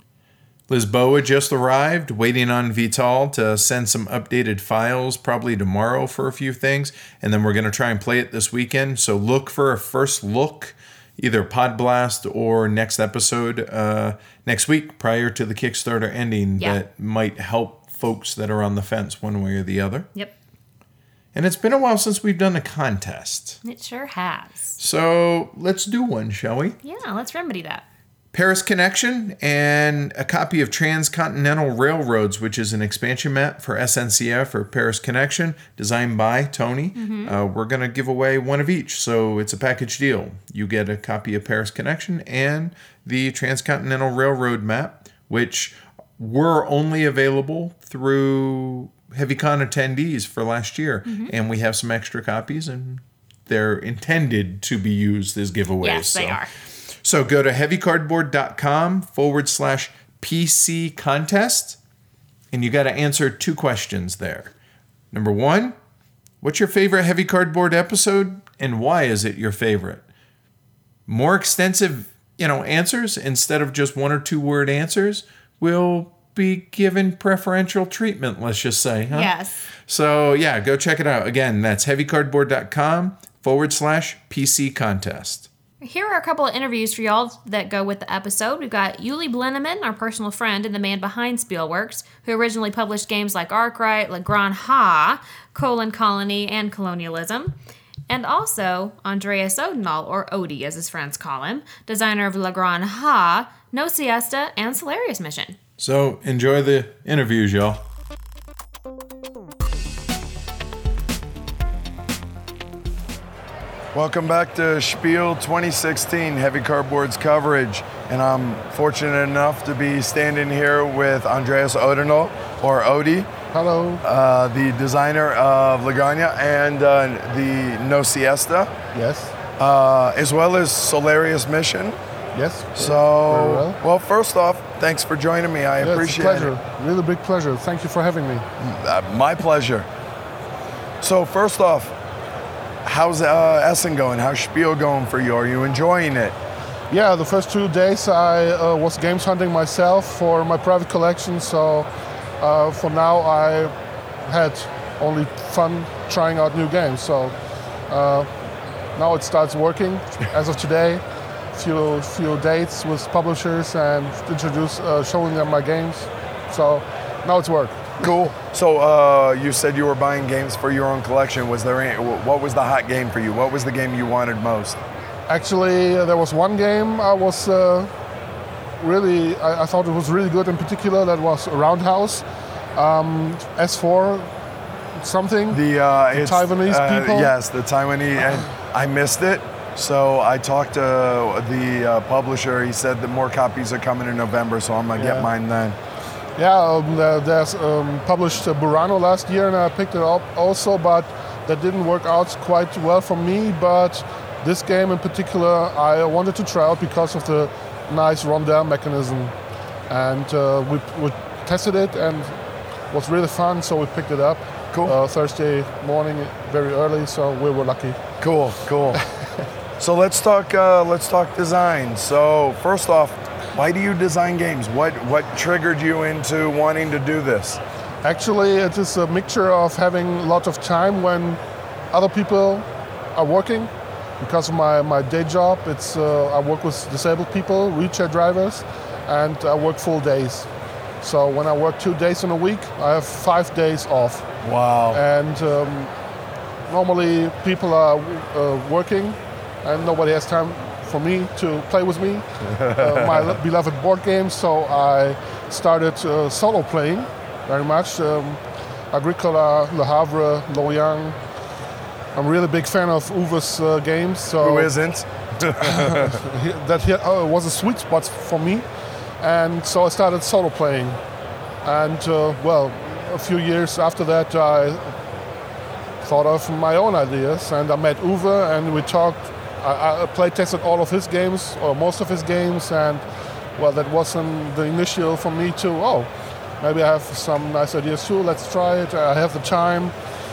Lisboa just arrived, waiting on Vital to send some updated files probably tomorrow for a few things, and then we're going to try and play it this weekend. So look for a first look, either Pod Blast or next episode uh, next week prior to the Kickstarter ending Yeah. that might help folks that are on the fence one way or the other. Yep. And it's been a while since we've done a contest. It sure has. So let's do one, shall we? Yeah, let's remedy that. Paris Connection and a copy of Transcontinental Railroads, which is an expansion map for SNCF or Paris Connection, designed by Tony. Uh, we're going to give away one of each, so it's a package deal. You get a copy of Paris Connection and the Transcontinental Railroad map, which were only available through HeavyCon attendees for last year, mm-hmm. and we have some extra copies, and they're intended to be used as giveaways. Yes, they so- are. so go to heavycardboard.com forward slash PC contest, and you got to answer two questions there. Number one, what's your favorite heavy cardboard episode, and why is it your favorite? More extensive, you know, answers instead of just one or two word answers will be given preferential treatment. Let's just say, huh? Yes. So yeah, go check it out. Again, that's heavycardboard.com forward slash PC contest. Here are a couple of interviews for y'all that go with the episode. We've got Uli Blennemann, our personal friend and the man behind Spielworxx, who originally published games like Arkwright, La Granja, Colon Colony, and Colonialism. And also Andreas Odendahl, or Odie as his friends call him, designer of La Granja, No Siesta, and Solarius Mission. So enjoy the interviews, y'all. Welcome back to Spiel 2016 Heavy Cardboards coverage. And I'm fortunate enough to be standing here with Andreas Odendahl, or Odie, Hello. uh, the designer of La Granja and uh, the No Siesta, yes. uh, as well as Solarius Mission. Yes. So, well. well, first off, thanks for joining me. I Yeah, appreciate it's a pleasure. Really big pleasure. Thank you for having me. Uh, my pleasure. So, first off, how's uh, Essen going? How's Spiel going for you? Are you enjoying it? Yeah, the first two days I uh, was games hunting myself for my private collection. So uh, for now I had only fun trying out new games. So uh, now it starts working as of today. Few few dates with publishers and introduce uh, showing them my games. So now it's work. Cool. So uh, you said you were buying games for your own collection. Was there any, what was the hot game for you? What was the game you wanted most? Actually, uh, there was one game I was uh, really, I, I thought it was really good in particular. That was Roundhouse, um, S4 something. The, uh, it's, Taiwanese uh, people? Yes, the Taiwanese. And I missed it. So I talked to the uh, publisher. He said that more copies are coming in November. So I'm gonna Yeah. get mine then. yeah, um, there's um, published uh, Burano last year, and I picked it up also, but that didn't work out quite well for me. But this game in particular, I wanted to try out because of the nice rondel mechanism, and uh, we, we tested it and it was really fun. So we picked it up. Cool. Uh, Thursday morning, very early, so we were lucky. Cool, cool. so let's talk. Uh, let's talk design. So first off, why do you design games? What what triggered you into wanting to do this? Actually, it is a mixture of having a lot of time when other people are working. Because of my, my day job, it's uh, I work with disabled people, wheelchair drivers, and I work full days. So when I work two days in a week, I have five days off. Wow. And um, normally people are uh, working, and nobody has time for me to play with me. uh, my beloved board games, so I started uh, solo playing very much. Um, Agricola, Le Havre, Loyang. I'm a really big fan of Uwe's uh, games. So Who isn't? that he, uh, was a sweet spot for me, and so I started solo playing. And uh, well, a few years after that, I thought of my own ideas, and I met Uwe, and we talked. I, I play tested all of his games, or most of his games, and well, that wasn't the initial for me to. Oh, maybe I have some nice ideas too. Let's try it. I have the time,